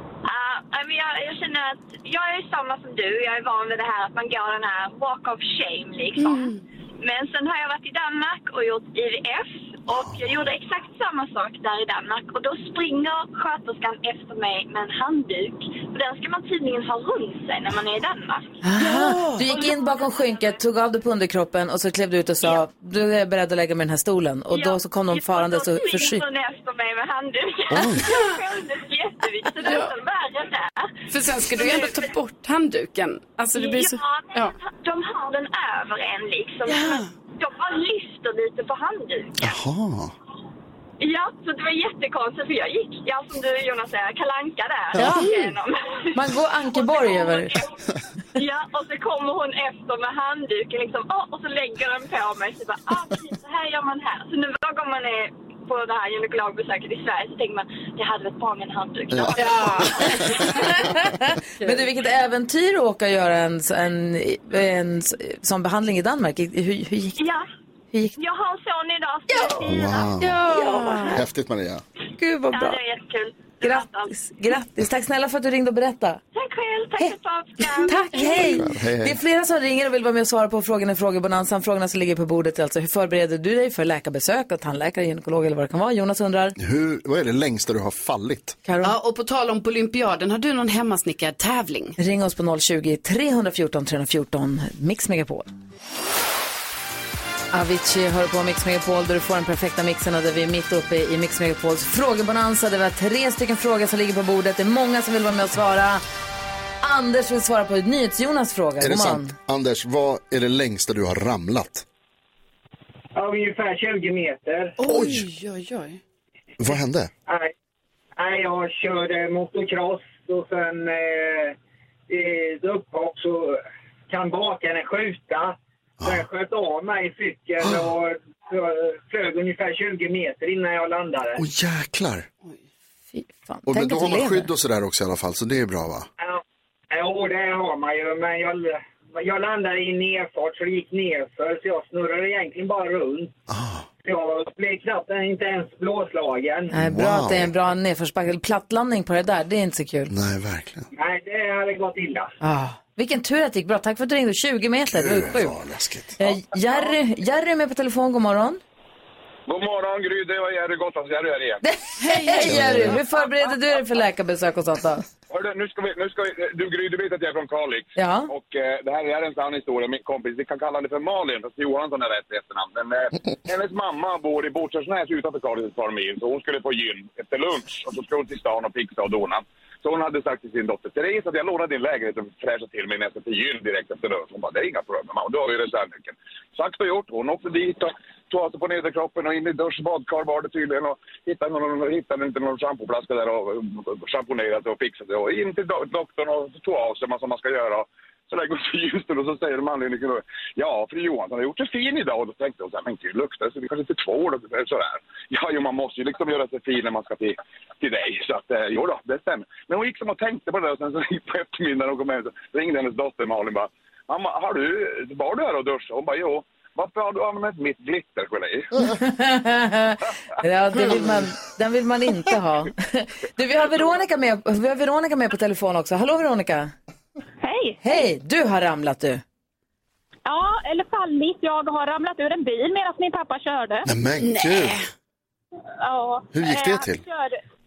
Ah, nej, men jag, jag känner att jag är samma som du. Jag är van vid det här att man går den här walk of shame liksom. Mm. Men sen har jag varit i Danmark och gjort IVF och jag gjorde exakt samma sak där i Danmark och då springer sköterskan efter mig med en handduk. För den ska man tydligen ha runt sig när man är i Danmark. Aha. Du gick in bakom skynket, tog av dig på underkroppen och så klev du ut och sa du är beredd att lägga mig i den här stolen. Och då så kom de farandes och Springer förskyllt. hon efter mig med handduken. Oj. Jag skämdes jättemycket. Det var så värre där. För sen ska du ju ändå ta bort handduken. Alltså det blir så... Ja, men de har den över en liksom. De bara lyfter lite på handduken. Jaha. Ja, så det var jättekonstigt för jag gick, ja som du Jonas säger, kalanka där. Ja. Igenom. Man går Ankeborg över. ja, och så kommer hon efter med handduken liksom, "Åh", och så lägger den på mig. Så bara, ah, precis, så här gör man här. Så nu varje gång man är på det här gynekologbesöket i Sverige så tänker man, det hade varit bra med en handduk. Ja. Men du, vilket äventyr att åka och göra en, en, en sån behandling i Danmark. Hur, hur gick det? Ja. Jag har en son idag som är fyra. Wow. Häftigt Maria. Gud vad Ja, bra. det är jättekul. Grattis, grattis. Tack snälla för att du ringde och berättade. Tack själv, tack för ett bra program. Tack, hej. Hej, hej. Det är flera som ringer och vill vara med och svara på frågorna i Frågebonanzan. Frågorna som ligger på bordet är alltså, hur förbereder du dig för läkarbesök, och tandläkare, gynekolog eller vad det kan vara? Jonas undrar. Hur, vad är det längsta du har fallit? Ja, och på tal om Olympiaden, har du någon hemmasnickrad tävling? Ring oss på 020-314 314 Mix Megapol. Avicii hör på Mix Megapol där du får den perfekta mixen och där vi är mitt uppe i Mix Megapols frågebonanza. Det var tre stycken frågor som ligger på bordet. Det är många som vill vara med och svara. Anders vill svara på NyhetsJonas fråga. Är det God morgon. sant? Anders, vad är det längsta du har ramlat? Ja, ungefär 20 meter. Oj, oj, oj. Vad hände? Nej, nej jag körde motocross och sen eh, eh, upphopp så kan bakaren skjuta. Så jag sköt av mig i cykeln och jag flög ungefär 20 meter innan jag landade. Åh jäklar. Fan, Och, men tänk då att har du man lever. skydd och sådär också i alla fall, så det är bra va? Ja, Jo, det har man ju, men jag, jag landade i nerfart så det gick nerför så jag snurrade egentligen bara runt. Så jag blev knappt inte ens blåslagen. Nej, bra att det är en bra nedförsbacke. eller Plattlandning på det där, det är inte så kul. Nej, verkligen. Nej, det hade gått illa. Ah, vilken typ tur att det gick bra. Tack för att du ringde. 20 meter, det var ju Gud, sjukt. Eh, Jerry, Jerry är med på telefon, god morgon. God morgon Gry, det var Jerry Gotlands-Jerry här igen. Hej Jerry, hur förbereder du dig för läkarbesök och sånt då? Hörde, nu ska vi, nu ska vi, du Gry, du vet att jag är från Kalix. Ja. Och eh, det här är en sann historia. Min kompis, vi kan kalla henne för Malin, fast Johansson är rätt i efternamn. Men eh, hennes mamma bor i Båtskärsnäs utanför Kalix ett par mil. Så hon skulle på gym efter lunch och så skulle hon till stan och fixa och dona. Så hon hade sagt till sin dotter, Therese att jag lånar din lägenhet och fräschar till mig när jag ska till gym direkt efter lunch. Hon bara, det är inga problem mamma. Och då har vi reservnyckeln. Sagt och gjort, hon åkte dit och tog sig på nederkroppen och in i dusch och badkar var det tydligen och hittade, någon, hittade inte någon schampoflaska där och och schamponerat och fixat det. och in till do- doktorn och tog av sig man- som man ska göra. Och Så där går till ljusen och så säger de anledningen då, ja fru Johansson har gjort sig fin idag och då tänkte hon så här, men gud luktar det så vi kanske inte tvål och sådär. Ja jo man måste ju liksom göra sig fin när man ska till, till dig så att eh, jo då, det stämmer. Men hon gick som och tänkte på det där och sen så på eftermiddagen när hon kom hem så ringde hennes dotter Malin bara, mamma har du, var du här och duschade? Hon bara jo. Varför har du använt mitt glittergelé? ja, det vill man, den vill man inte ha. Du, vi har Veronica med, vi har Veronica med på telefon också. Hallå Veronica. Hej. Hej, du har ramlat du. Ja, eller fallit. Jag har ramlat ur en bil medan min pappa körde. Nej, men gud. Ja. Hur gick det Eh, han till? Körde...